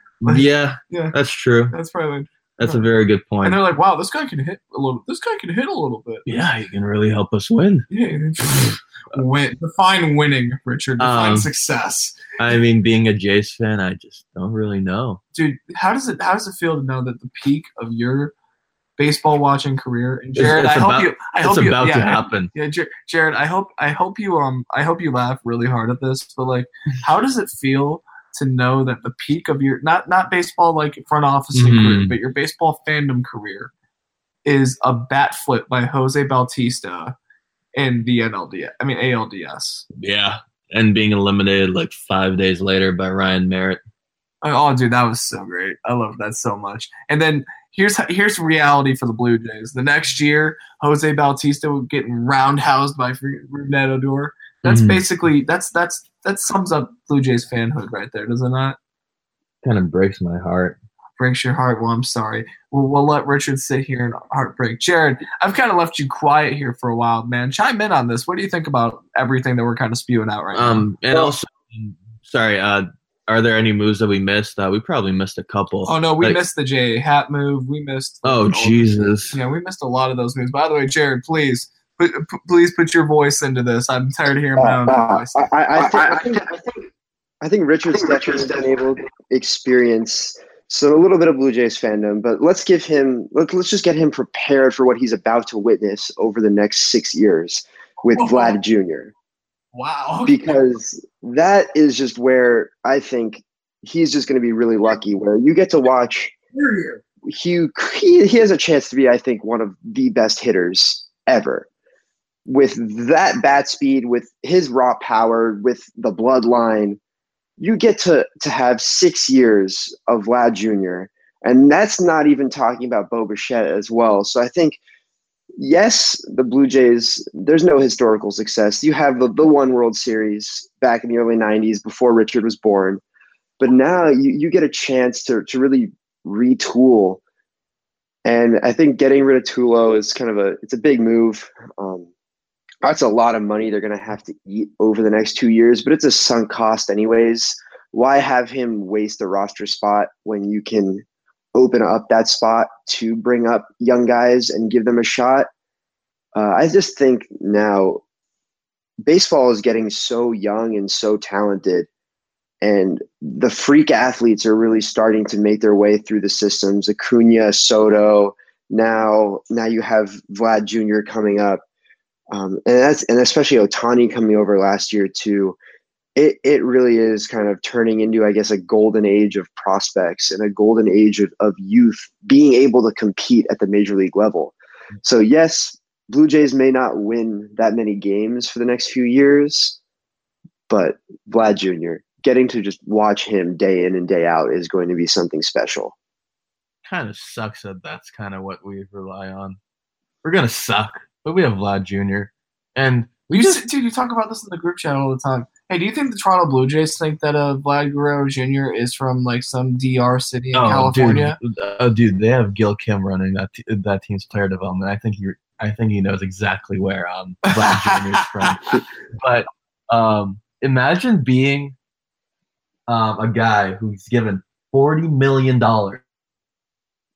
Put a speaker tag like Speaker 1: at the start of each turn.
Speaker 1: yeah,
Speaker 2: Yeah.
Speaker 1: that's true.
Speaker 2: that's probably
Speaker 1: That's a very good point.
Speaker 2: and they're like wow this guy can hit a little this guy can hit a little bit
Speaker 1: yeah, he can really help us win.
Speaker 2: Yeah, win. Define winning, Richard. Define
Speaker 1: Um,
Speaker 2: success,
Speaker 1: I mean, being a Jays fan, I just don't really know.
Speaker 2: dude. How does it? How does it feel to know that the peak of your baseball watching career? And Jared,
Speaker 1: it's
Speaker 2: I hope
Speaker 1: about-
Speaker 2: you. I
Speaker 1: It's
Speaker 2: hope you.
Speaker 1: about
Speaker 2: yeah,
Speaker 1: to happen.
Speaker 2: Yeah, Jared. I hope. I hope you. Um. I hope you laugh really hard at this. But like, how does it feel? To know that the peak of your not not baseball like front office
Speaker 1: Mhm.
Speaker 2: career, but your baseball fandom career is a bat flip by Jose Bautista in the NLDS. I mean ALDS.
Speaker 1: Yeah, and being eliminated like five days later by Ryan Merritt.
Speaker 2: Oh, dude, that was so great. I love that so much. And then here's here's reality for the Blue Jays. The next year, Jose Bautista getting roundhoused by Rougned Odor. That's
Speaker 1: Mhm.
Speaker 2: basically that's that's that sums up Blue Jays fanhood right there, does it not?
Speaker 1: Kind of breaks my heart.
Speaker 2: Breaks your heart. Well, I'm sorry. We'll, we'll let Richard sit here and heartbreak. Jared, I've kind of left you quiet here for a while, man. Chime in on this. What do you think about everything that we're kind of spewing out right now?
Speaker 1: Um, and
Speaker 3: Well-
Speaker 1: also, sorry. Uh, are there any moves that we missed? Uh, we probably missed a couple.
Speaker 2: Oh no, we
Speaker 1: like-
Speaker 2: missed the J.A. Happ move. We missed.
Speaker 1: Oh Jesus!
Speaker 2: Yeah, we missed a lot of those moves. By the way, Jared, please, put, p- please put your voice into this. I'm tired of hearing my own
Speaker 3: Uh,
Speaker 2: voice.
Speaker 3: I, I, I, think, I, think, I, think, I think Richard Stetcher's been able to experience so a little bit of Blue Jays fandom, but let's give him let, let's just get him prepared for what he's about to witness over the next six years with
Speaker 2: Whoa.
Speaker 3: Vlad Jr.
Speaker 2: Wow.
Speaker 3: because that is just where I think he's just going to be really lucky. Where you get to watch he, he he has a chance to be, I think, one of the best hitters ever. With that bat speed, with his raw power, with the bloodline, you get to to have six years of Vlad Jr. And that's not even talking about Bo Bichette as well. So I think yes, the Blue Jays, there's no historical success. You have the, the one World Series back in the early 90s before Richard was born. But now you, you get a chance to, to really retool. And I think getting rid of Tulo is kind of a it's a big move. Um, that's a lot of money they're going to have to eat over the next two years, but it's a sunk cost anyways. Why have him waste a roster spot when you can open up that spot to bring up young guys and give them a shot? Uh, I just think now baseball is getting so young and so talented, and the freak athletes are really starting to make their way through the systems. Acuna, Soto, now now you have Vlad Jr. coming up um, and that's and especially Ohtani coming over last year too. It it really is kind of turning into, I guess, a golden age of prospects and a golden age of, of youth being able to compete at the major league level. So yes, Blue Jays may not win that many games for the next few years, but Vlad Jr. getting to just watch him day in and day out is going to be something special.
Speaker 1: Kind of sucks that that's kind of what we rely on. We're gonna suck but we have Vlad Jr. And
Speaker 2: we just, dude, you talk about this in the group chat all the time. Hey, do you think the Toronto Blue Jays think that uh, Vlad Guerrero Jr. is from like some DR city in oh, California?
Speaker 1: Dude, oh, dude, they have Gil Kim running that t- that team's player development. I think he, I think he knows exactly where um, Vlad Jr. is from. But um, imagine being um, a guy who's given forty million dollars